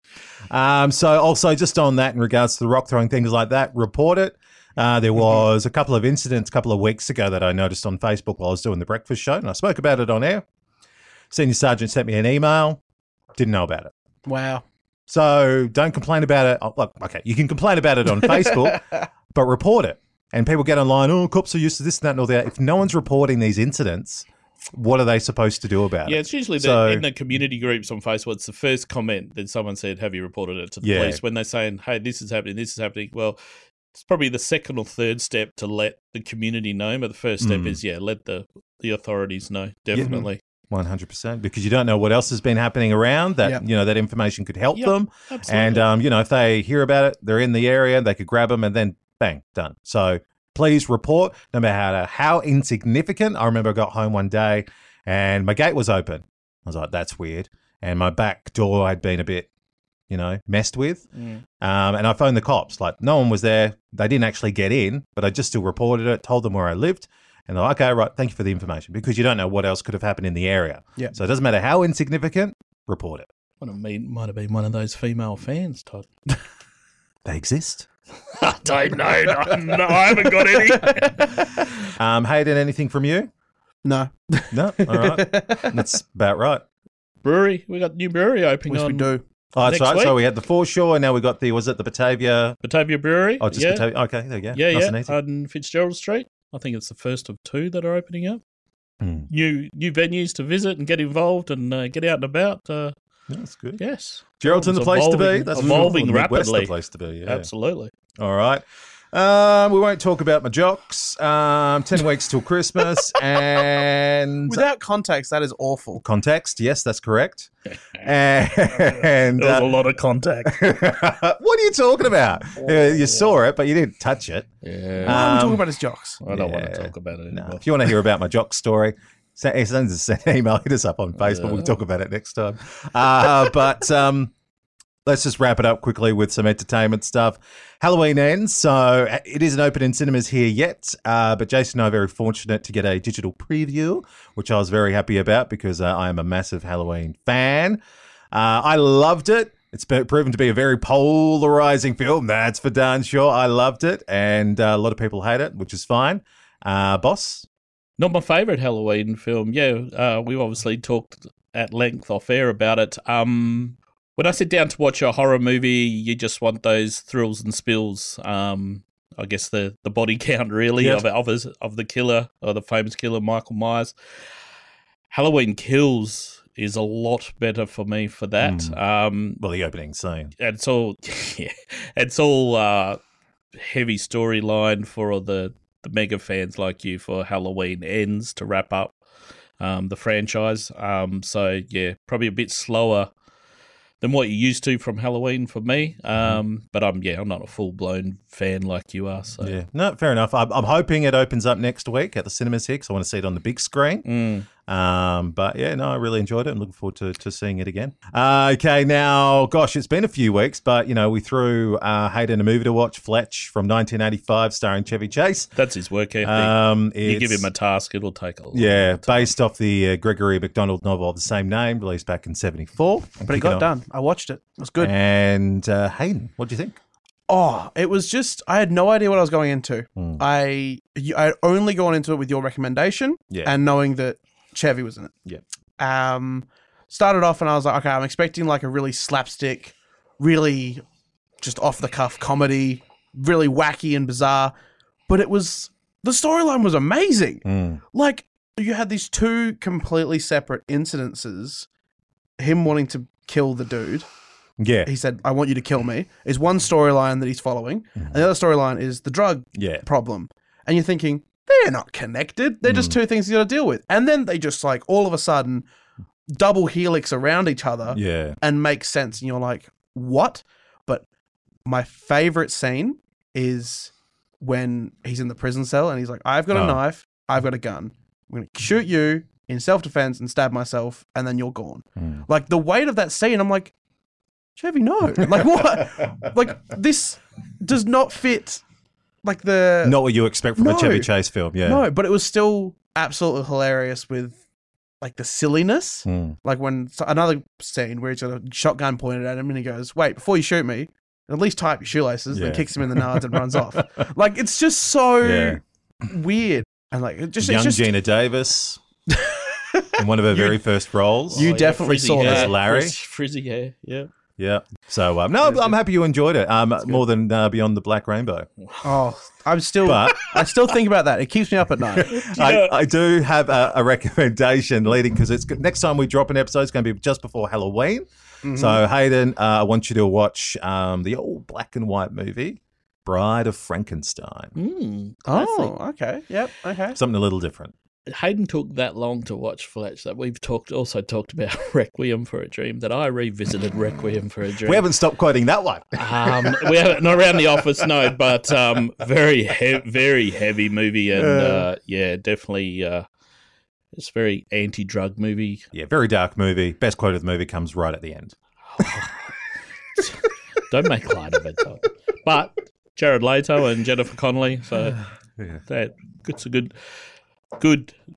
Um, so also just on that in regards to the rock throwing things like that, report it. Uh, Mm-hmm. there was a couple of incidents a couple of weeks ago that I noticed on Facebook while I was doing the breakfast show, and I spoke about it on air. Senior sergeant sent me an email. Didn't know about it. Wow. So don't complain about it. Oh, look, okay, you can complain about it on Facebook, but report it. And people get online, oh, cops are used to this and that and all that. If no one's reporting these incidents, what are they supposed to do about Yeah, it? it's usually So- the, in the community groups on Facebook. It's the first comment that someone said, "Have you reported it to the Yeah. police?" When they're saying, "Hey, this is happening, this is happening," well, it's probably the second or third step to let the community know. But the first step Mm. is, yeah, let the the authorities know. Definitely, One hundred percent, because you don't know what else has been happening around. That Yep. you know that information could help Yep, them, absolutely. and um, you know if they hear about it, they're in the area, they could grab them, and then bang, done. So please report, no matter how insignificant. I remember I got home one day, and my gate was open. I was like, that's weird, and my back door had been a bit, you know, messed with. Mm. Um, and I phoned the cops. Like, no one was there. They didn't actually get in, but I just still reported it, told them where I lived. And they're like, okay, right, thank you for the information because you don't know what else could have happened in the area. Yeah. So it doesn't matter how insignificant, report it. Might have been, might have been one of those female fans, Todd. They exist. I don't know. No, no, I haven't got any. Um, Hayden, anything from you? No. No? All right. That's about right. brewery. We got new brewery opening Wish on we do. Oh, that's Next right. So week? we had the foreshore, and now we got the, was it the Batavia? Batavia Brewery. Oh, just yeah. Batavia. Okay, there you go. Yeah, Uh, nice yeah, And easy. on Fitzgerald Street. I think it's the first of two that are opening up. Hmm. New new venues to visit and get involved and uh, get out and about. Uh, That's good. yes, Geraldton, the It's place to be. evolving- That's evolving the Midwest, rapidly. The place to be. Yeah. absolutely. All right. Um, we won't talk about my jocks. Um, 10 weeks till Christmas and Without context, that is awful. context. Yes, that's correct. And There was a uh, lot of contact. what are you talking about? Uh, You saw it, but you didn't touch it. yeah, Why are we Um, talking about his jocks? I don't want yeah. to talk about it No. anymore. If you want to hear about my jock story, send, send us an email. Hit us up on Facebook. Yeah. We'll talk about it next time. Uh, but um, let's just wrap it up quickly with some entertainment stuff. Halloween ends, so uh, it isn't open in cinemas here yet. Uh, but Jason and I are very fortunate to get a digital preview, which I was very happy about because uh, I am a massive Halloween fan. Uh, I loved it. It's been proven to be a very polarizing film. That's for darn sure. I loved it, and uh, a lot of people hate it, which is fine. Uh, boss, Not my favorite Halloween film. Yeah, uh, we obviously talked at length off air about it. Um, when I sit down to watch a horror movie, you just want those thrills and spills. Um, I guess the the body count really Yeah. of of his, of the killer or the famous killer Michael Myers. Halloween Kills is a lot better for me for that. Mm. Um, Well, the opening scene. it's all yeah, it's all uh, heavy storyline for all the the mega fans like you for Halloween ends to wrap up um, the franchise. Um, so yeah, probably a bit slower than what you're used to from Halloween for me. Mm-hmm. Um, but I'm yeah, I'm not a full blown fan like you are. So Yeah, no, fair enough. I'm, I'm hoping it opens up next week at the cinemas here 'cause I want to see it on the big screen. Mm. Um, but yeah, no, I really enjoyed it. I'm looking forward to, to seeing it again. Uh, okay, now, gosh, it's been a few weeks, but you know, we threw uh, Hayden a movie to watch, Fletch from 1985, starring Chevy Chase. that's his work ethic. Um, you give it's- him a task, it'll take a long yeah, based off the uh, Gregory MacDonald novel of the same name, released back in '74. But it got done. I watched it. It was good. And uh, Hayden, what do you think? Oh, it was just I had no idea what I was going into. Mm. I you- I had only gone into it with your recommendation Yeah. and knowing that Chevy was in it. Yeah. Um started off and I was like, okay, I'm expecting like a really slapstick, really just off the cuff comedy, really wacky and bizarre, but it was the storyline was amazing Mm. like you had these two completely separate incidences him wanting to kill the dude Yeah, he said i want you to kill me is one storyline that he's following and the other storyline is the drug yeah, problem and you're thinking they're not connected they're just two things you got to deal with and then they just like all of a sudden double helix around each other yeah. and make sense. And you're like, what? But my favorite scene is when he's in the prison cell and he's like, I've got a Oh. knife, I've got a gun. I'm going to shoot you in self defense and stab myself, and then you're gone. Mm. Like the weight of that scene, I'm like, Chevy, no. Like, what? like, this does not fit. Like, the. Not what you expect from a Uh, No. Chevy Chase film. Yeah. No, but it was still absolutely hilarious with like the silliness Mm. like when so another scene where he's got a shotgun pointed at him and he goes, "Wait, before you shoot me, at least tie up your shoelaces." Yeah. Then kicks him in the nards and runs off. Like it's just so Yeah. weird and like it just Young it's just Gina Davis in one of her very first roles. you definitely Oh, frizzy saw hair, that. Larry. frizz- Frizzy hair, yeah. yeah. So um, no, I'm, I'm happy you enjoyed it. Um, more than uh, Beyond the Black Rainbow. oh, I'm still But I still think about that. It keeps me up at night. I, I do have a, a recommendation leading because it's next time we drop an episode, it's going to be just before Halloween. Mm-hmm. So Hayden, uh, I want you to watch um, the old black and white movie, Bride of Frankenstein. Mm. Oh, okay. Yep. Okay. Something a little different. Hayden took that long to watch Fletch that we've talked also talked about Requiem for a Dream that I revisited Requiem for a Dream. We haven't stopped quoting that one. um, we haven't not around the office, no, but um, very he- very heavy movie and uh, yeah, definitely uh, it's a very anti-drug movie. Yeah, very dark movie. Best quote of the movie comes right at the end. Don't make light of it, though. but Jared Leto and Jennifer Connelly, so Yeah. that it's a good, good,